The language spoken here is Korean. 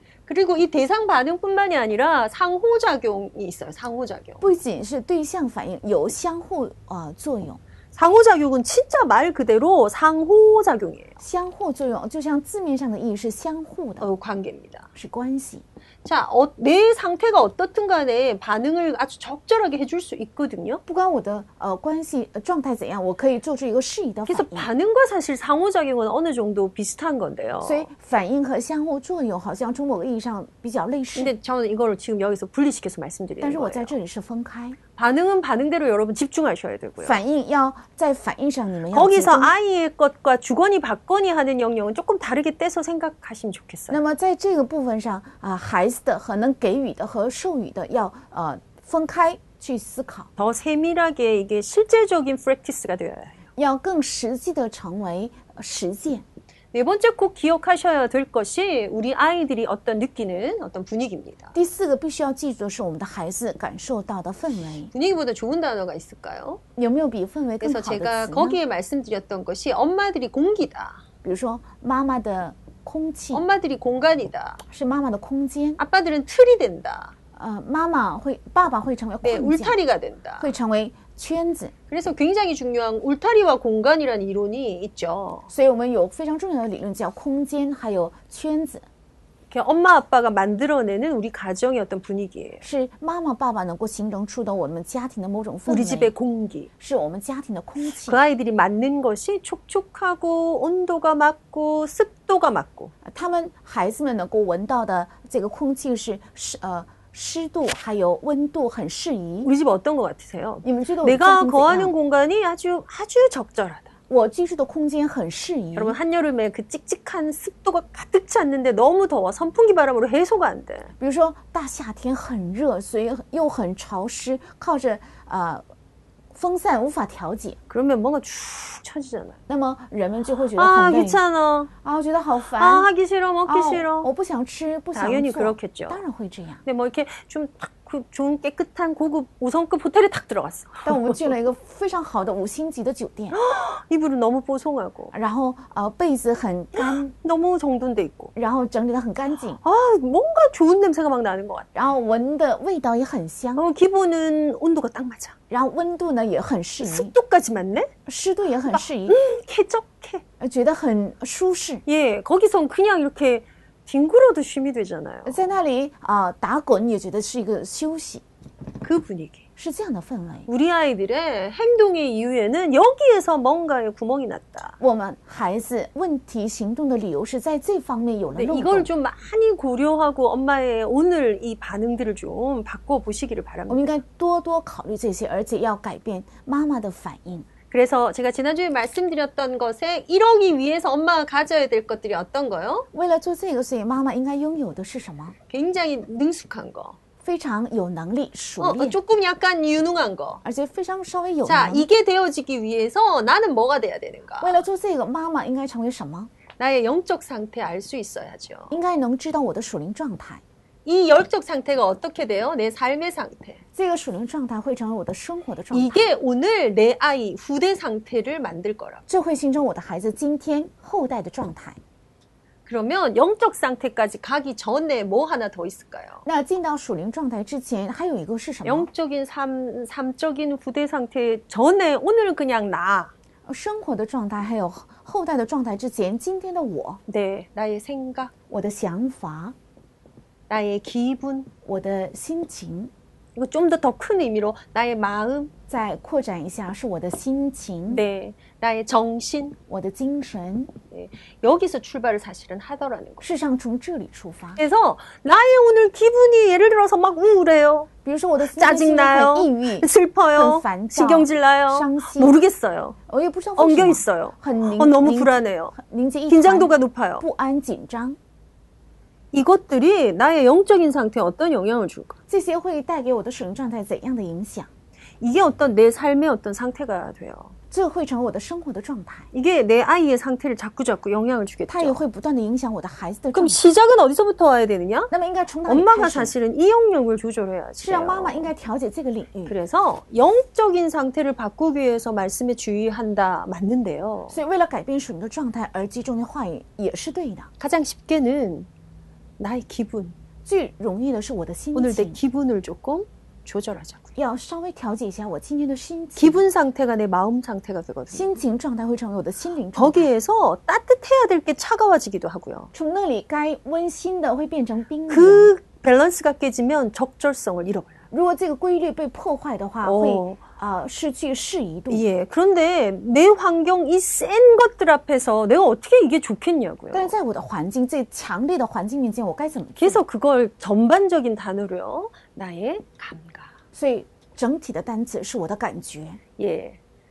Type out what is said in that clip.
그리고 이 대상 반응뿐만이 아니라 상호작용이 있어요. 상호작용. 不仅是对象反应有相互呃作用， 상호작용은 진짜 말 그대로 상호작용이에요. 相互作用就像字面上的意义是相互的， 어, 관계입니다. 是关系。 자, 어, 내 상태가 어떻든 간에 반응을 아주 적절하게 해줄 수 있거든요. 不管我的呃关系呃状态怎样，我可以做出一个适宜的反 그래서 应。 반응과 사실 상호작용은 어느 정도 비슷한 건데요. 所以反应和相互作用好像从某个意义上比较类似， 근데 저는 이걸 지금 여기서 분리시켜서 但 말씀드리는 是我在 거예요. 这里是分开。 반응은 반응대로 여러분 집중하셔야 되고요. 反应要在反应上，你们要集 거기서 中。 아이의 것과 주거니 받거니 하는 영역은 조금 다르게 떼서 생각하시면 좋겠어요. 那么在这个部分上啊，孩子的和能给予的和授予的要呃分开去思考， 더 세밀하게 이게 실제적인 프랙티스가 되어야 해요. 要更实际的成为呃实践。 네 번째 꼭 기억하셔야 될 것이 우리 아이들이 어떤 느끼는 어떤 분위기입니다. 第四个必须要记住的是，我们的孩子感受到的氛围， 분위기보다 좋은 단어가 있을까요? 有没有比氛围更 그래서 好的词 제가 呢？ 거기에 말씀드렸던 것이 엄마들이 공기다. 比如说妈妈的空气 엄마들이 공간이다. 是妈妈的空间， 아빠들은 틀이 된다. 呃，妈妈会，爸爸会成为 네, 框架， 울타리가 된다. 会成为圈子。 그래서 굉장히 중요한 울타리와 공간이라는 이론이 있죠. 所以我们有非常重要的理论叫空间，还有圈子， 이렇게 엄마 아빠가 만들어내는 우리 가정의 어떤 분위기예요. 是妈妈、爸爸能够形成出的我们家庭的某种氛 우리 围 집의 ， 공기. 是我们家庭的空气 그 。 아이들이 맞는 것이 촉촉하고 온도가 맞고 습도가 맞고 他们孩子们能够闻到的这个空气是湿呃湿度还有温度很适宜。 우리 집 어떤 아. 것 같으세요? 你们觉得我们家 내가 庭怎样 거하는 공간이 아주 아주 적절하다. 我居住的空间很适宜。 여러분 한여름에 그 찝찝한 습도가 가득 찼는데 너무 더워 선풍기 바람으로 해소가 안 돼. 比如说大夏天很热，所以又很潮湿，靠着呃风扇无法调节， 그러면 뭔가 축 처지잖아요. 那么人们就会觉得 아 很累 귀찮아. 啊，我觉得好 아 烦 하기 싫어 啊 먹기 我 싫어. 我不想吃，不想 당연히 做， 그렇겠죠. 。当然会这样 근데 뭐 이렇게 좀그 좋은 깨끗한 고급 5성급 호텔에 탁 들어갔어. 但我们去了一个非常好的五星级的酒店， 이불은 너무 뽀송하고 然后呃被子很干， 너무 정돈돼 있고 然后整理的很干净， 아 뭔가 좋은 냄새가 막 나는 것 같아. 然后闻的味道也很香， 어, 기분은 온도가 딱 맞아. 然后温度呢也很适宜， 습도까지 맞네? 湿度也很适宜， 쾌적해. 呃觉得很舒适。 예, 거기선 그냥 이렇게 뒹굴어도 쉼이 되잖아요. 在那里啊、打滚也觉得是一个休息， 그 분위기. 是这样的氛围。 우리 아이들의 행동의 이유에는 여기에서 뭔가의 구멍이 났다. 我们孩子问题行动的理由是在这方面有了 네, 漏 이걸 洞， 좀 많이 고려하고 엄마의 오늘 이 반응들을 좀 바꿔보시기를 我 바랍니다. 们应该多多考虑这些，而且要改变妈妈的反应。 그래서 제가 지난주에 말씀드렸던 것에 이러기 위해서 엄마가 가져야 될 것들이 어떤 거요? 为了做这个，所以妈妈应该拥有的是什么？ 굉장히 능숙한 거. 非常有能力、 어, 熟 어, 练， 조금 약간 유능한 거. 而且非常稍微有 자, 能力。 이게 되어지기 위해서 나는 뭐가 돼야 되는가? 为了做这个，妈妈应该成为什么？ 나의 영적 상태 알 수 있어야죠. 应该能知道我的属灵状态。 이 영적 상태가 어떻게 돼요? 내 삶의 상태. 这个属灵状态会成为我的生活的状态， 이게 오늘 내 아이 후대 상태를 만들 거라고. 这会形成我的孩子今天后代的状态。 그래서 그러면 영적 상태까지 가기 전에 뭐 하나 더 있을까요? 那进到属灵状态之前，还有一个是什么？ 영적인 삶, 삶적인 후대 상태 전에 오늘 그냥 나, 生活的状态，还有后代的状态之前，今天的我， 네, 나의 생각, 我的想法， 나의 기분, 我的心情， 이거 좀 더 더 큰 의미로 나의 마음, 再扩展一下，是我的心情， 네, 나의 정신, 我的精神。 네, 여기서 출발을 사실은 하더라는 거예요. 事实上，从这里出发， 그래서 나의 오늘 기분이 예를 들어서 막 우울해요. 比如说我的心情现在 짜증나요. 很 抑郁， 슬퍼요. 반장, 신경질나요. 상심. 모르겠어요. 我也不知道为什 엉겨 么， 있어요. 很凝 어, 哦 너무 凝 불안해요. 凝结一团， 긴장도가 높아요. 不安紧张， 이것들이 나의 영적인 상태에 어떤 영향을 줄까? 这些会带给我的属灵状态怎样的影响？ 이게 어떤 내 삶의 어떤 상태가 돼요. 这会成为我的生活的状态， 이게 내 아이의 상태를 자꾸자꾸 영향을 它也 주겠죠. 会不断的影响我的孩子的状 그럼 态。 시작은 어디서부터 와야 되느냐? 那么应该从哪里开 엄마가 始？ 사실은 이 영역을 조절해야지. 是让妈妈应该调节这个领域。 그래서 영적인 상태를 바꾸기 위해서 말씀에 주의한다 맞는데요. 所以，为了改变属灵的状态而记中的话语也是对的。 가장 쉽게는 나의 기분. 最容易的是我的心 오늘 내 情， 기분을 조금 조절하자고요. 要稍微调节一下我今天的心情。 기분 상태가 내 마음 상태가 되거든요. 心情状态会成为我的心灵状态， 거기에서 따뜻해야 될 게 차가워지기도 하고요. 从那里该温馨的会变成冰冷。 그 밸런스가 깨지면 적절성을 잃어버려요. 如果这个规律被破坏的话，哦会啊、呃失去适宜度。 예. 그런데 내 환경 이 센 것들 앞에서 내가 어떻게 이게 좋겠냐고요. 但是在我的环境最强烈的环境面前，我该怎么做？ 그래서 그걸 전반적인 단어로요. 나의 감각. 所以整体的单词是我的感觉， 예.